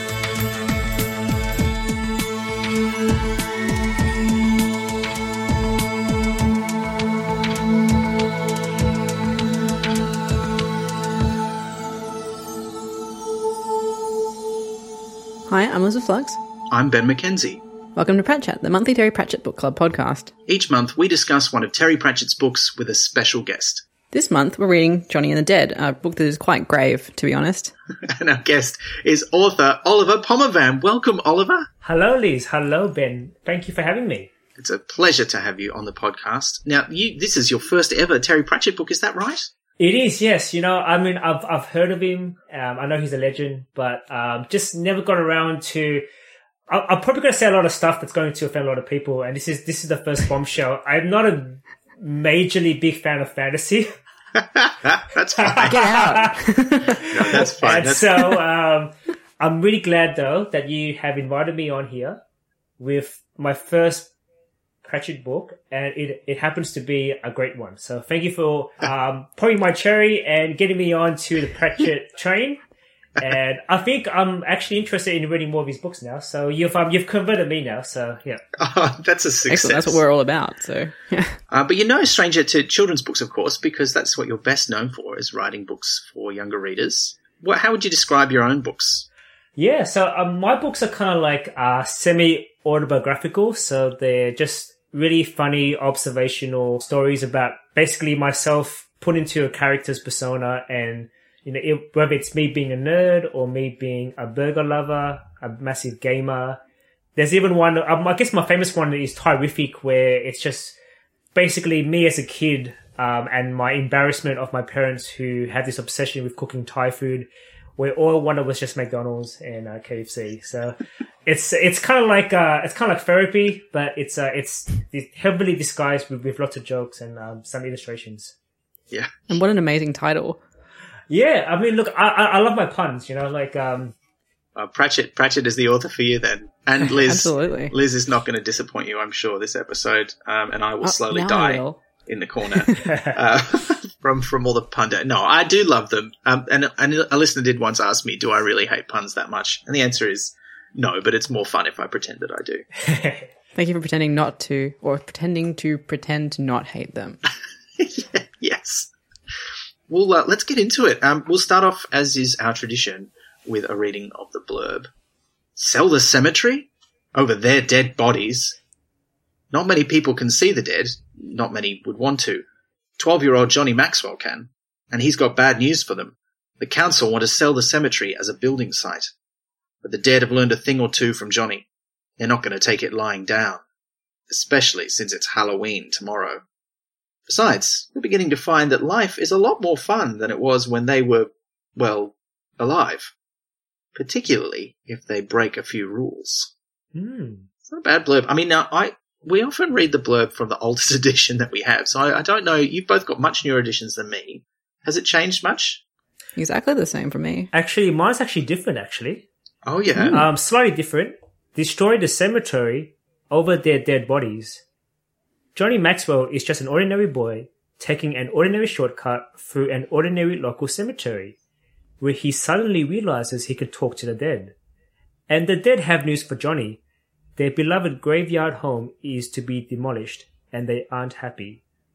Hi, I'm Flux. I'm Ben McKenzie. Welcome to Pratchat, the monthly Terry Pratchett Book Club podcast. Each month, we discuss one of Terry Pratchett's books with a special guest. This month, we're reading Johnny and the Dead, a book that is quite grave, to be honest. And our guest is author Oliver Phommavanh. Welcome, Oliver. Hello, Liz. Hello, Ben. Thank you for having me. It's a pleasure to have you on the podcast. Now, you, this is your first ever Terry Pratchett book, is that right? It is, yes. You know, I mean, I've I've heard of him. Um, I know he's a legend, but um, just never got around to. I, I'm probably going to say a lot of stuff that's going to offend a lot of people, and this is this is the first bombshell. I'm not a majorly big fan of fantasy. that's fine. Get out! No, that's fine. And That's, so um, I'm really glad though that you have invited me on here with my first Pratchett book, and it it happens to be a great one. So thank you for um, pouring my cherry and getting me on to the Pratchett train. And I think I'm actually interested in reading more of his books now. So you've um, you've converted me now. So yeah, oh, that's a success. Excellent. That's what we're all about. So, yeah. Uh, but you're no stranger to children's books, of course, because that's what you're best known for, is writing books for younger readers. What, how would you describe your own books? Yeah, so um, my books are kind of like uh, semi autobiographical. So they're just really funny observational stories about basically myself put into a character's persona and you know it, whether it's me being a nerd or me being a burger lover, a massive gamer. There's even one. Um, I guess my famous one is Thai-riffic, where it's just basically me as a kid um, and my embarrassment of my parents who had this obsession with cooking Thai food, where all I wanted was just McDonald's and uh, KFC. So it's it's kind of like uh, it's kind of like therapy, but it's uh, it's heavily disguised with, with lots of jokes and um, some illustrations. Yeah. And what an amazing title. Yeah, I mean, look, I I, I love my puns. You know, like um, Uh, Pratchett, Pratchett is the author for you then. And Liz, Absolutely. Liz is not going to disappoint you, I'm sure, this episode. Um, and I will Oh, slowly now I die will. In the corner uh, from from all the pun. No, I do love them. Um, and, and a listener did once ask me, "Do I really hate puns that much?" And the answer is no. But it's more fun if I pretend that I do. Thank you for pretending not to, or pretending to pretend to not hate them. yes. Well, uh, let's get into it. Um, we'll start off, as is our tradition, with a reading of the blurb. Sell the cemetery over their dead bodies. Not many people can see the dead. Not many would want to. Twelve-year-old Johnny Maxwell can, and he's got bad news for them. The council want to sell the cemetery as a building site. But the dead have learned a thing or two from Johnny. They're not going to take it lying down. Especially since it's Halloween tomorrow. Besides, they're beginning to find that life is a lot more fun than it was when they were, well, alive. Particularly if they break a few rules. hmm. It's not a bad blurb. I mean, now, I, we often read the blurb from the oldest edition that we have, so I, I don't know, you've both got much newer editions than me. Has it changed much? Exactly the same for me. Actually, mine's actually different. Actually, Oh yeah. um, slightly different. Destroy the cemetery over their dead bodies. Johnny Maxwell is just an ordinary boy taking an ordinary shortcut through an ordinary local cemetery, where he suddenly realizes he can talk to the dead. And the dead have news for Johnny. Their beloved graveyard home is to be demolished, and they aren't happy.